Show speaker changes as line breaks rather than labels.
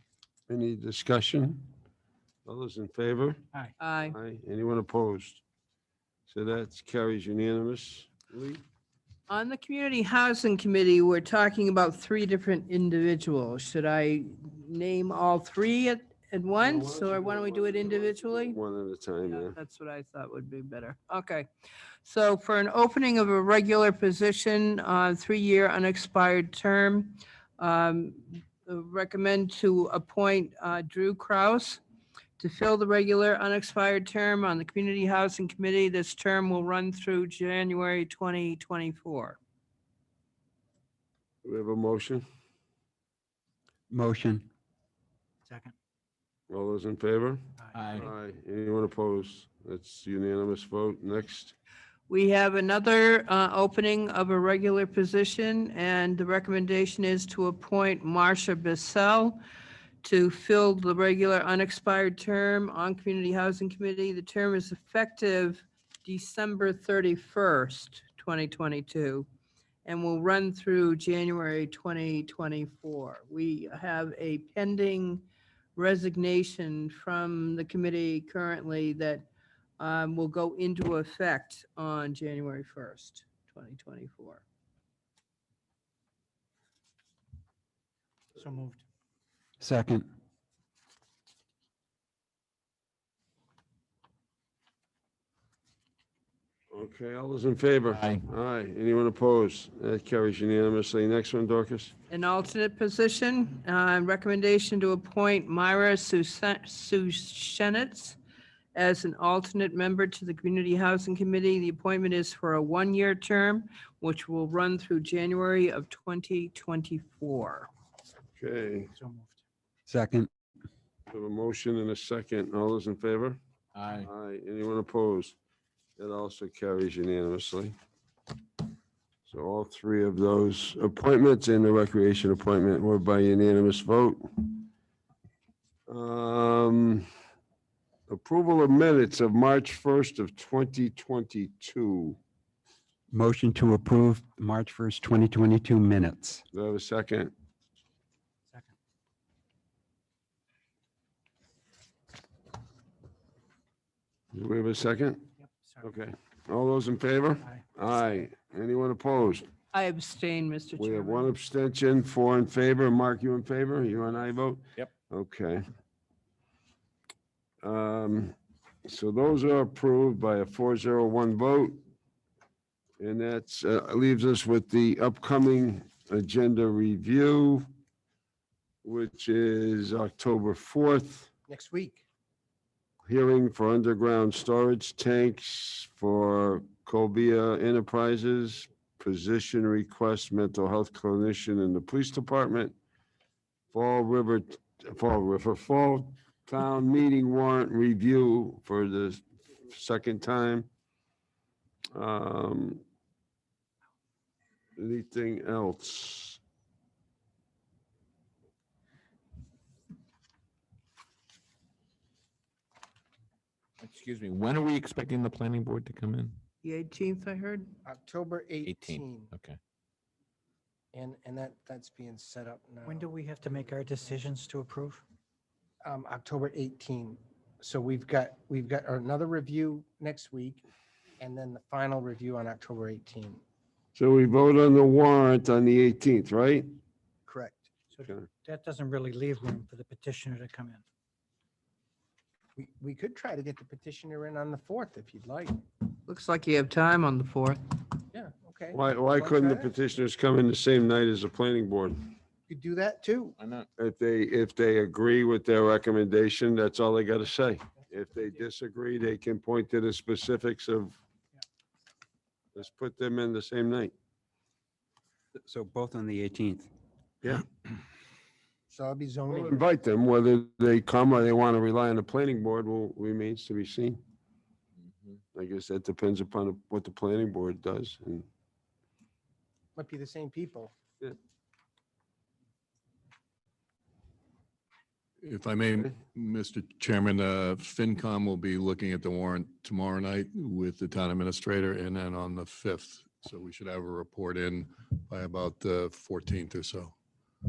Any discussion? All those in favor?
Aye.
Aye. Anyone opposed? So that carries unanimously.
On the Community Housing Committee, we're talking about three different individuals. Should I name all three at, at once, or why don't we do it individually?
One at a time,
Yeah,
yeah.
That's what I thought would be better. Okay. So for an opening of a regular position, uh, three-year unexpired term, um, recommend to appoint uh, Drew Kraus to fill the regular unexpired term on the Community Housing Committee. This term will run through January 2024.
We have a motion.
Motion.
Second.
All those in favor?
Aye.
Aye. Anyone opposed? That's unanimous vote. Next.
We have another uh, opening of a regular position, and the recommendation is to appoint Marcia Bissell to fill the regular unexpired term on Community Housing Committee. The term is effective December 31st, 2022, and will run through January 2024. We have a pending resignation from the committee currently that um, will go into effect on January 1st, 2024.
So moved.
Second.
Okay, all those in favor?
Aye.
Aye. Anyone opposed? That carries unanimously. Next one, Dorcas.
An alternate position, uh, recommendation to appoint Myra Sushenitz as an alternate member to the Community Housing Committee. The appointment is for a one-year term, which will run through January of 2024.
Okay,
So moved.
Second.
we have a motion and a second. All those in favor?
Aye.
Aye. Anyone opposed? That also carries unanimously. So all three of those appointments and the recreation appointment were by unanimous vote. Um, Approval of minutes of March 1st of 2022.
Motion to approve March 1st, 2022 minutes.
Do I have a second?
Second.
Do we have a second?
Yep. Sorry.
Okay. All those in favor?
Aye.
Aye. Anyone opposed?
I abstain, Mr.
We have
Chairman.
one abstention, four in favor. Mark, you in favor? You and I vote?
Yep.
Okay. Um, So those are approved by a four zero one vote. And that's, uh, leaves us with the upcoming agenda review, which is October fourth,
Next week.
hearing for underground storage tanks for Cobia Enterprises, position request, mental health clinician in the police department, Fall River, Fall River, Fall Town Meeting warrant review for the second time. Um, Anything else?
Excuse me, when are we expecting the planning board to come in?
The 18th, I heard.
October 18.
Okay.
And, and that, that's being set up now.
When do we have to make our decisions to approve?
Um, October 18. So we've got, we've got another review next week and then the final review on October 18.
So we vote on the warrant on the eighteenth, right?
Correct.
So
Sure.
that doesn't really leave room for the petitioner to come in.
We, we could try to get the petitioner in on the 4th if you'd like.
Looks like you have time on the 4th.
Yeah, okay.
Why, why
Why
couldn't the
not?
petitioners come in the same night as the planning board?
You could do that too.
Why not?
If they, if they agree with their recommendation, that's all they got to say. If they disagree, they can point to the specifics of, let's put them in the same night.
So both on the 18th.
So I'll be
We'll
zoning.
invite them, whether they come or they want to rely on the planning board will, remains to be seen.
Mm-hmm.
I guess that depends upon what the planning board does. And
Might be the same people.
If I may,
Okay.
Mr. Chairman, uh, FinCom will be looking at the warrant tomorrow night with the town administrator and then on the 5th. So we should have a uh, report in by about the 14th or so,